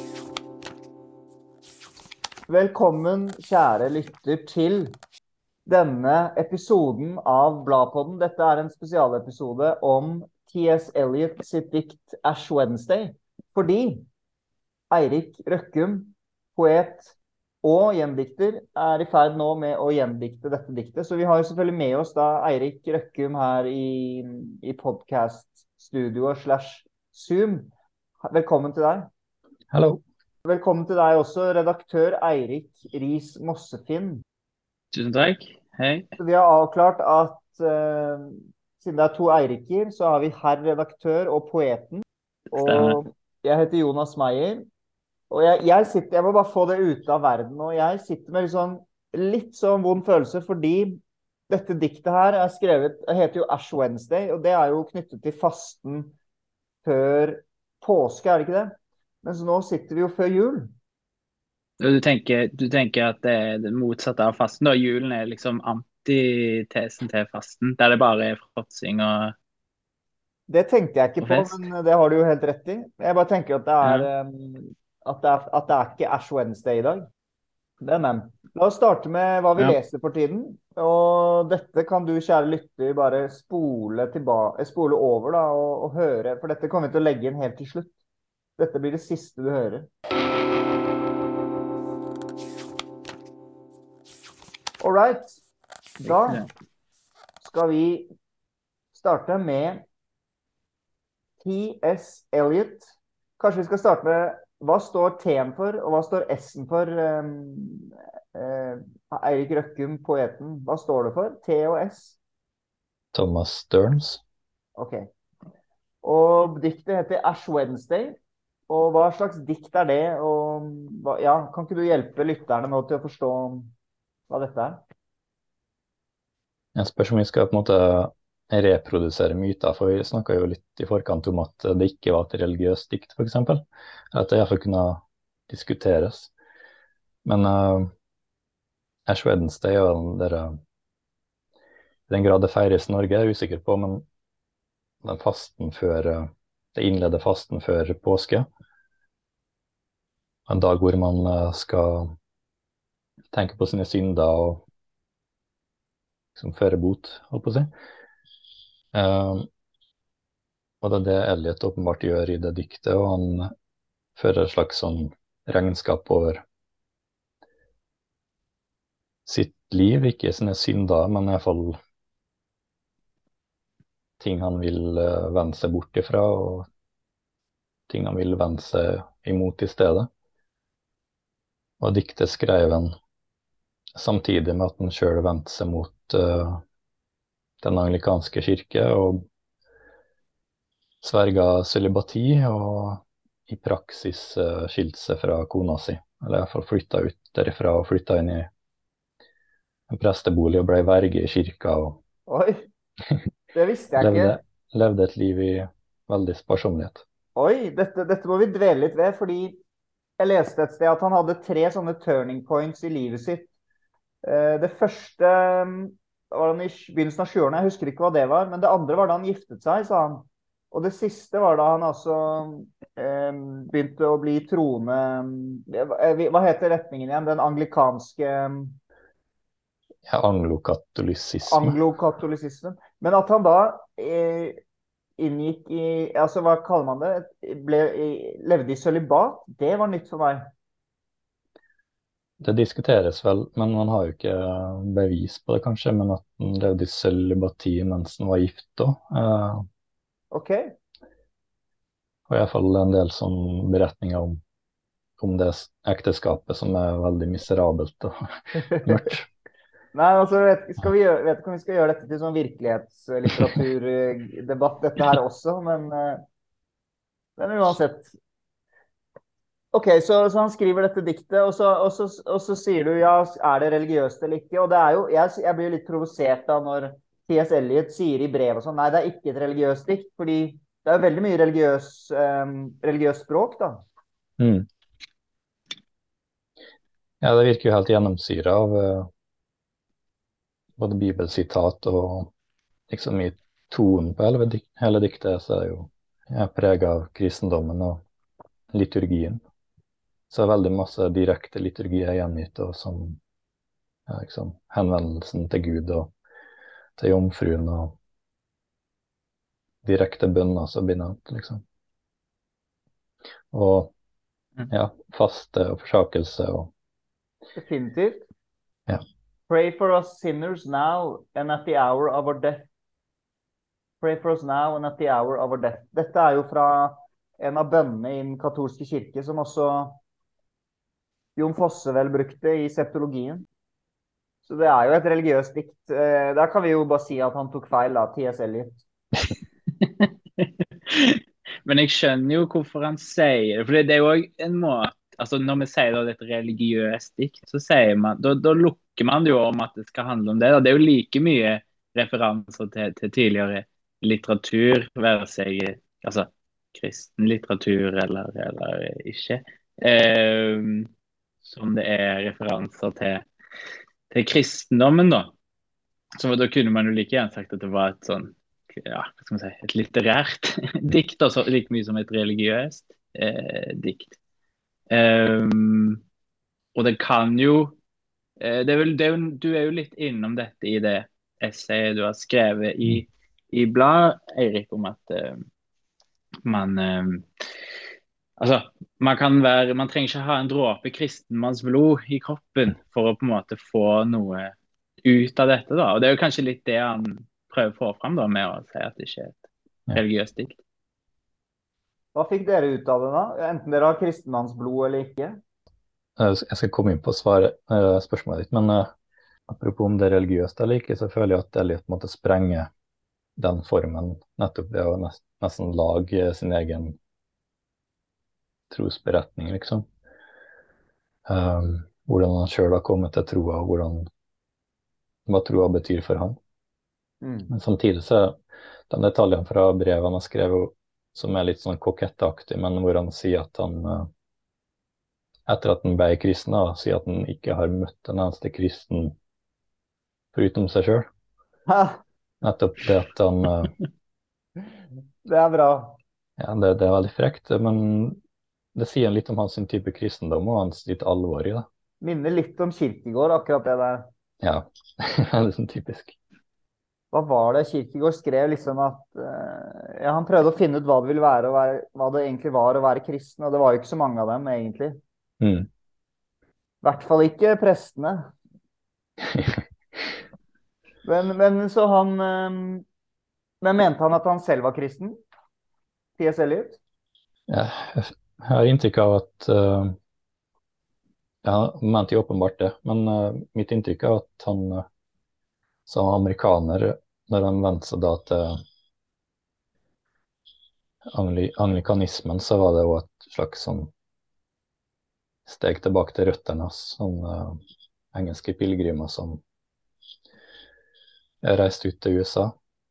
Velkommen, kjære lytter, til denne episoden av Bladpodden. Dette er en spesialepisode om T.S. Eliot sitt dikt Ash Wednesday. Fordi Eirik Røkkum, poet og gjendikter, er i ferd nå med å gjendikte dette diktet. Så vi har jo selvfølgelig med oss da Eirik Røkkum her i, i podkaststudioet slash Zoom. Velkommen til deg. Hallo. Velkommen til deg også, redaktør Eirik Riis Mossefinn. Tusen takk. Hei. Vi har avklart at uh, siden det er to Eiriker, så har vi herr redaktør og poeten. Og Stemmer. jeg heter Jonas Meyer. Og jeg, jeg sitter Jeg må bare få det ute av verden. Og jeg sitter med sånn, litt sånn vond følelse fordi dette diktet her er skrevet Det heter jo Ash Wednesday, og det er jo knyttet til fasten før påske, er det ikke det? Mens nå sitter vi jo før jul. Du tenker, du tenker at det er det motsatte av fasten? da? Julen er liksom antitesen til fasten, der det bare er fråtsing og Det tenkte jeg ikke på, men det har du jo helt rett i. Jeg bare tenker at det er, um, at det er, at det er ikke Ash Wednesday i dag. Men, men. La oss starte med hva vi Ja. leser for tiden. Og dette kan du, kjære lytter, bare spole, tilba- eh, spole over da, og, og høre. For dette kommer vi til å legge inn helt til slutt. Dette blir det siste du hører. All right. Da skal vi starte med T.S. Eliot. Kanskje vi skal starte med hva står T-en for, og hva står S-en for? Um, eh, Eirik Røkkum, poeten. Hva står det for? T og S? Thomas Stearns. Ok. Og diktet heter Ash Wednesday. Og hva slags dikt er det? Og ja, kan ikke du hjelpe lytterne nå til å forstå hva dette er? Jeg spørs om vi skal på en måte reprodusere myter, for vi snakka jo litt i forkant om at det ikke var et religiøst dikt, f.eks. At det iallfall kunne diskuteres. Men uh, Ash Wednesday den der I den grad det feires i Norge, er jeg usikker på, men den fasten før uh, Det innleder fasten før påske. En dag hvor man uh, skal tenke på sine synder og liksom føre bot, holdt på å si. Um, og det er det Elliot åpenbart gjør i det diktet, og han fører et slags sånn regnskap over sitt liv, ikke sine synder, men iallfall ting han vil uh, vende seg bort ifra, og ting han vil vende seg imot i stedet. Og diktet skrev han samtidig med at han sjøl vendte seg mot uh, den anglikanske kirke og sverga cølibati og i praksis uh, skilte seg fra kona si. Eller iallfall flytta ut derifra og flytta inn i en prestebolig og ble verge i kirka og Oi, det visste jeg levde, ikke. levde et liv i veldig sparsommelighet. Oi, dette, dette må vi dvele litt ved, fordi jeg leste et sted at han hadde tre sånne turning points i livet sitt. Eh, Det første var han i begynnelsen av 20-årene, jeg husker ikke hva det var. Men det andre var da han giftet seg, sa han. Og det siste var da han altså eh, begynte å bli troende eh, Hva heter retningen igjen? Den anglikanske Ja, Anglokatolisismen. anglokatolisismen. Men at han da eh, inngikk i Altså, hva kaller man det? Ble, i- levde i sølibat, det var nytt for meg. Det diskuteres vel, men man har jo ikke bevis på det, kanskje. Men at han levde i cølibati mens han var gift òg. Uh, OK. og iallfall en del sånn beretninger om, om det ekteskapet som er veldig miserabelt og mørkt. Nei, altså, vet, skal vi gjøre, vet ikke om vi skal gjøre dette til sånn virkelighetslitteraturdebatt, dette her også, men, eh, men uansett. OK, så, så han skriver dette diktet, og så, og, så, og så sier du ja, er det religiøst eller ikke? Og det er jo, jeg, jeg blir litt provosert da når T.S. Eliot sier i brev og sånn nei, det er ikke et religiøst dikt, fordi det er jo veldig mye religiøs, eh, religiøst språk, da. Mm. Ja, det virker jo helt gjennomsyra av uh, både bibelsitat og liksom i tonen på hele, hele diktet så er det jo prega av kristendommen og liturgien. Så er veldig masse direkte liturgi er gjengitt, og som ja, liksom, henvendelsen til Gud og til jomfruen og direkte bønner som blir nevnt, liksom. Og Mm. ja, faste og forsakelse og Definitivt. Ja. Pray for us sinners now and at the hour of our death. Pray for us now and at the hour of our death. Dette er jo fra en av bønnene i den katolske kirke, som også Jon Fosse vel brukte i septologien. Så det er jo et religiøst dikt. Eh, Der kan vi jo bare si at han tok feil, da, T.S. Eliot. Men jeg skjønner jo hvorfor han sier det. For det er jo en måte altså Når vi sier da et religiøst dikt, så sier man, da, da lukker man det jo om at det skal handle om det. Da. Det er jo like mye referanser til, til tidligere litteratur, være seg altså, kristen litteratur eller, eller ikke, eh, som det er referanser til, til kristendommen, da. Så da kunne man jo like gjerne sagt at det var et sånn ja, hva skal man si, et litterært dikt, altså like mye som et religiøst eh, dikt. Um, og det kan jo eh, det er vel, det er jo, Du er jo litt innom dette i det essayet du har skrevet i, i bladet, Eirik, om at uh, man eh, Altså, man kan være Man trenger ikke ha en dråpe kristenmannsblod i kroppen for å på en måte få noe ut av dette, da. Og det er jo kanskje litt det han prøver å få fram da, med å si at det ikke er et religiøst dikt. Hva fikk dere ut av det, da? Enten dere har kristenmannsblod eller ikke? Jeg skal komme inn på svaret, eh, spørsmålet ditt, men eh, apropos om det er religiøst eller ikke, så føler jeg at Elliot måtte sprenge den formen nettopp ved å nesten lage sin egen trosberetning, liksom. Um, hvordan han sjøl har kommet til troa, og hvordan, hva troa betyr for han. Mm. Men samtidig så de detaljene fra brevet han har skrevet, som er litt sånn kokettaktig, men hvor han sier at han eh, etter at han ble kristen, da, sier at han ikke har møtt en eneste kristen foruten seg sjøl. Nettopp det at han eh, det er bra. Ja, det, det er veldig frekt, men det sier litt om hans type kristendom og hans litt alvor i det. Minner litt om Kirkegård, akkurat det der. Ja, det er sånn typisk. Hva var det Kirkegård skrev liksom at eh, ja, Han prøvde å finne ut hva det ville være, være hva det egentlig var å være kristen, og det var jo ikke så mange av dem, egentlig. Mm. I hvert fall ikke prestene. Men, men så han eh, Men mente han at han selv var kristen? T.S. Eliot? Ja, jeg har inntrykk av at uh, Ja, han mente jo åpenbart det, men uh, mitt inntrykk er at han uh, som amerikaner, når han vendte seg da til angli anglikanismen, så var det jo et slags sånn steg tilbake til røttene hans. Sånne engelske pilegrimer som reiste ut til USA.